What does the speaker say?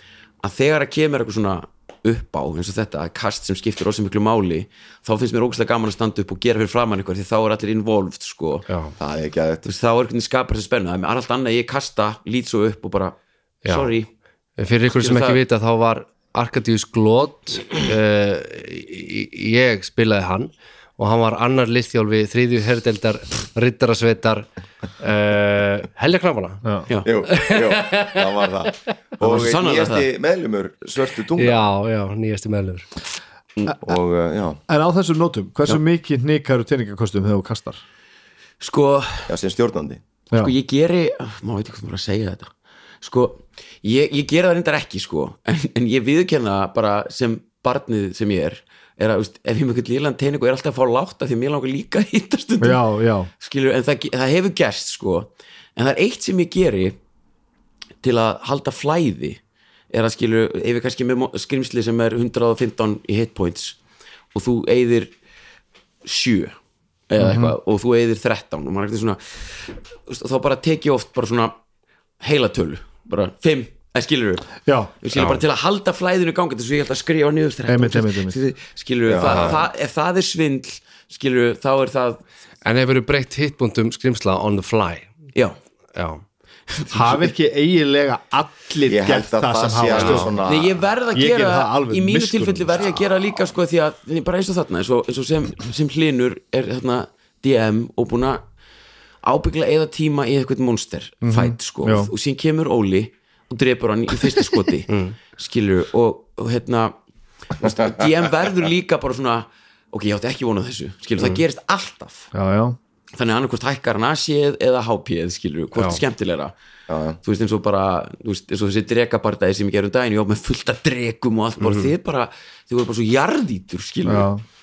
að þegar að kemur eitthvað svona upp á eins og þetta, að kast sem skiptir rosa miklu máli, þá finnst mér ógæslega gaman að standa upp og gera fyrir framann eitthvað því þá er allir involved sko já, það er ekki að Þú veist, þá er einhvern veginn skapar þessi spenna, það er allt annað ég kasta, lít svo upp og bara Já. sorry, fyrir ykkur sem Skilur ekki það- vita þá var Arkadius Glót uh, ég spilaði hann og hann var annar listjálfi þriðju herdeldar, riddarasveitar uh, helja knafana Já. já, Jú, jú, það var það var Og svo sannarlega nýjasti meðlumur svörtu tunga já, já, nýjasti meðlefur Og uh, já, en á þessum nótum, hversu mikið nýkaru teiningakostum þegar þú kastar sko já, sem stjórnandi Já. sko ég geri maður veit ekki hvað maður að segja þetta sko ég, ég geri það reyndar ekki sko en, en ég viðurkenna bara sem barnið sem ég er er að veist, ef ég með eitthvað lílan teining og er alltaf að fá láta því að mér langar líka að hitta stundum já, já, skilur, en það, það hefur gerst sko en það er eitt sem ég geri til að halda flæði er að skilur, ef ég kannski með mo- skrimsli sem er 115 í hit points og þú eyðir 7 Mhm. eða eitthvað og þú eyðir 13 og maður er ekkert svona þú veist, þá bara teki ég oft bara svona heila tölu, bara 5 eða skilur við já, Ég skilur bara til að halda flæðinu gangi þess að ég held að skrifa niður 13, Einmitt, einmitt, einmitt. skilur- skilur við, það, það, ef það er svindl skilur við, þá er það en hefur breytt hittbúndum skrimsla on the fly já, já, hafi ekki eiginlega allir Ég held gert að það, það sem sé hafa alveg stjórn svona Nei, ég verð að Ég gera geri það alveg í mínu miskunnarlaust. tilfelli verð ég að gera líka sko því að, nei, bara eins og þarna eins og, eins og sem, sem hlinur er þarna DM og búin að ábyggla eða tíma í eitthvað monster fight sko Mhm. já. og síðan kemur Óli og drepur hann í fyrsta skoti Mm. skilur og, og hérna þú veist, DM verður líka bara svona ok, ég átti ekki vona þessu skilur, Mm. það gerist alltaf já, já, þannig annarkvort hækkar hann asið eða hápið skilur, hvort er skemmtilegra já. þú veist eins og bara, þú veist eins og þessi dregabardæði sem ég gerum daginn, ég á með fullt af dregum og allt, bara þið bara þið voru bara svo jarðítur skilur Mhm. já Mhm.